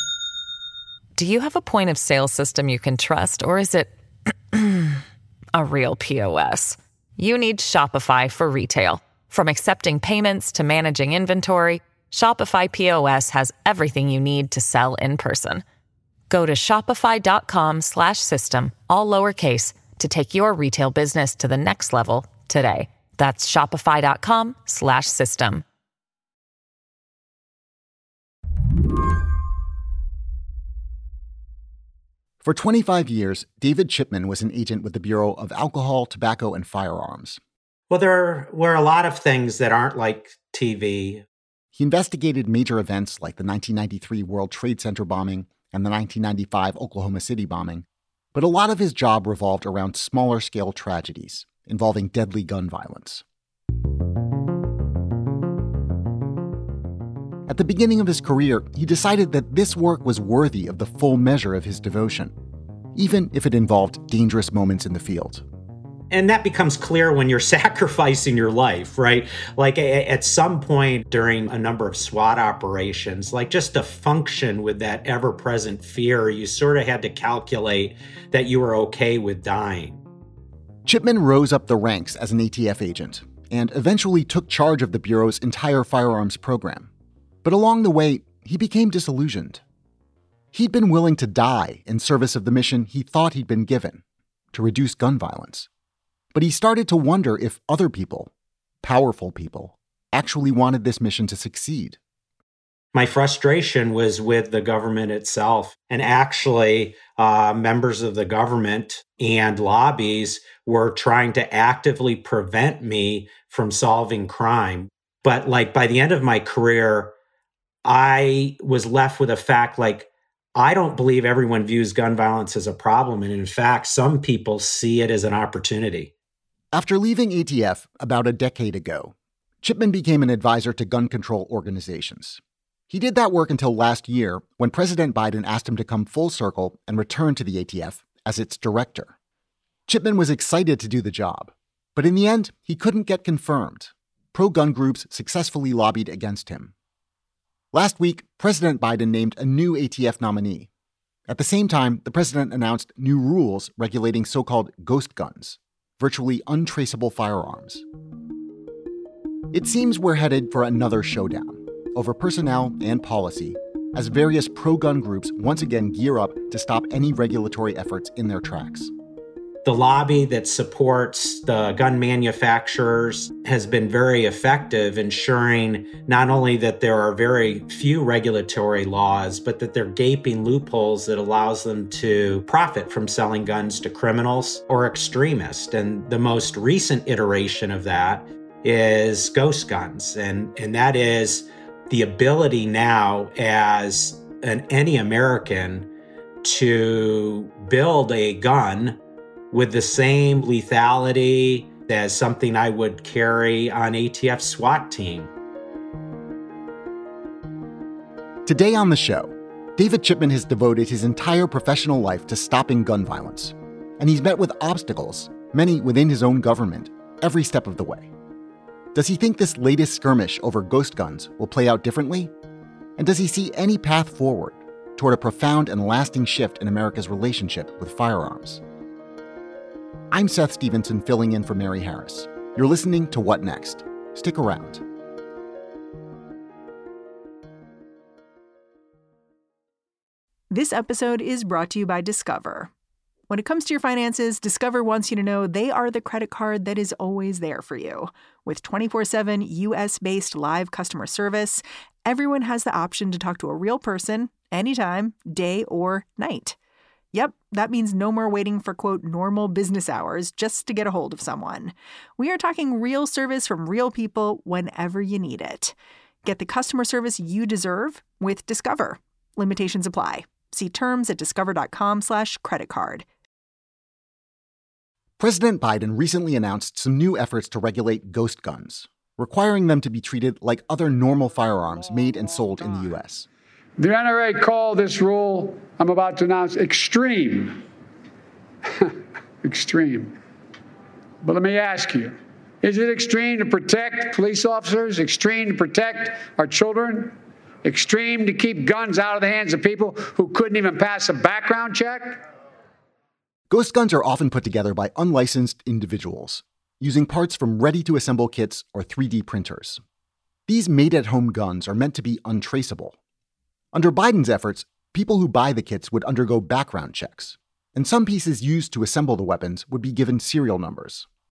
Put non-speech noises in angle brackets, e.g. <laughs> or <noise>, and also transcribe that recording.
Do you have a point of sale system you can trust, or is it <clears throat> a real POS? You need Shopify for retail. From accepting payments to managing inventory, Shopify POS has everything you need to sell in person. Go to shopify.com/system all lowercase to take your retail business to the next level today. That's shopify.com/system. For 25 years, David Chipman was an agent with the Bureau of Alcohol, Tobacco, and Firearms. Well, there were a lot of things that aren't like TV. He investigated major events like the 1993 World Trade Center bombing and the 1995 Oklahoma City bombing, but a lot of his job revolved around smaller scale tragedies involving deadly gun violence. At the beginning of his career, he decided that this work was worthy of the full measure of his devotion, even if it involved dangerous moments in the field. And that becomes clear when you're <laughs> sacrificing your life, right? Like at some point during a number of SWAT operations, like just to function with that ever present fear, you sort of had to calculate that you were okay with dying. Chipman rose up the ranks as an ATF agent and eventually took charge of the Bureau's entire firearms program. But along the way, he became disillusioned. He'd been willing to die in service of the mission he thought he'd been given to reduce gun violence. But he started to wonder if other people, powerful people, actually wanted this mission to succeed. My frustration was with the government itself. And actually, uh, members of the government and lobbies were trying to actively prevent me from solving crime. But like by the end of my career, I was left with a fact like, I don't believe everyone views gun violence as a problem. And in fact, some people see it as an opportunity. After leaving ATF about a decade ago, Chipman became an advisor to gun control organizations. He did that work until last year when President Biden asked him to come full circle and return to the ATF as its director. Chipman was excited to do the job, but in the end, he couldn't get confirmed. Pro gun groups successfully lobbied against him. Last week, President Biden named a new ATF nominee. At the same time, the president announced new rules regulating so called ghost guns, virtually untraceable firearms. It seems we're headed for another showdown over personnel and policy as various pro gun groups once again gear up to stop any regulatory efforts in their tracks. The lobby that supports the gun manufacturers has been very effective, ensuring not only that there are very few regulatory laws, but that there are gaping loopholes that allows them to profit from selling guns to criminals or extremists. And the most recent iteration of that is ghost guns. And, and that is the ability now as an any American to build a gun with the same lethality as something I would carry on ATF SWAT team. Today on the show, David Chipman has devoted his entire professional life to stopping gun violence, and he's met with obstacles, many within his own government, every step of the way. Does he think this latest skirmish over ghost guns will play out differently? And does he see any path forward toward a profound and lasting shift in America's relationship with firearms? I'm Seth Stevenson filling in for Mary Harris. You're listening to What Next? Stick around. This episode is brought to you by Discover. When it comes to your finances, Discover wants you to know they are the credit card that is always there for you. With 24 7 US based live customer service, everyone has the option to talk to a real person anytime, day or night. Yep, that means no more waiting for quote normal business hours just to get a hold of someone. We are talking real service from real people whenever you need it. Get the customer service you deserve with Discover. Limitations apply. See terms at discover.com/slash credit card. President Biden recently announced some new efforts to regulate ghost guns, requiring them to be treated like other normal firearms made and sold in the U.S. The NRA called this rule I'm about to announce extreme. <laughs> extreme. But let me ask you Is it extreme to protect police officers? Extreme to protect our children? Extreme to keep guns out of the hands of people who couldn't even pass a background check? Ghost guns are often put together by unlicensed individuals using parts from ready to assemble kits or 3D printers. These made at home guns are meant to be untraceable. Under Biden's efforts, people who buy the kits would undergo background checks, and some pieces used to assemble the weapons would be given serial numbers.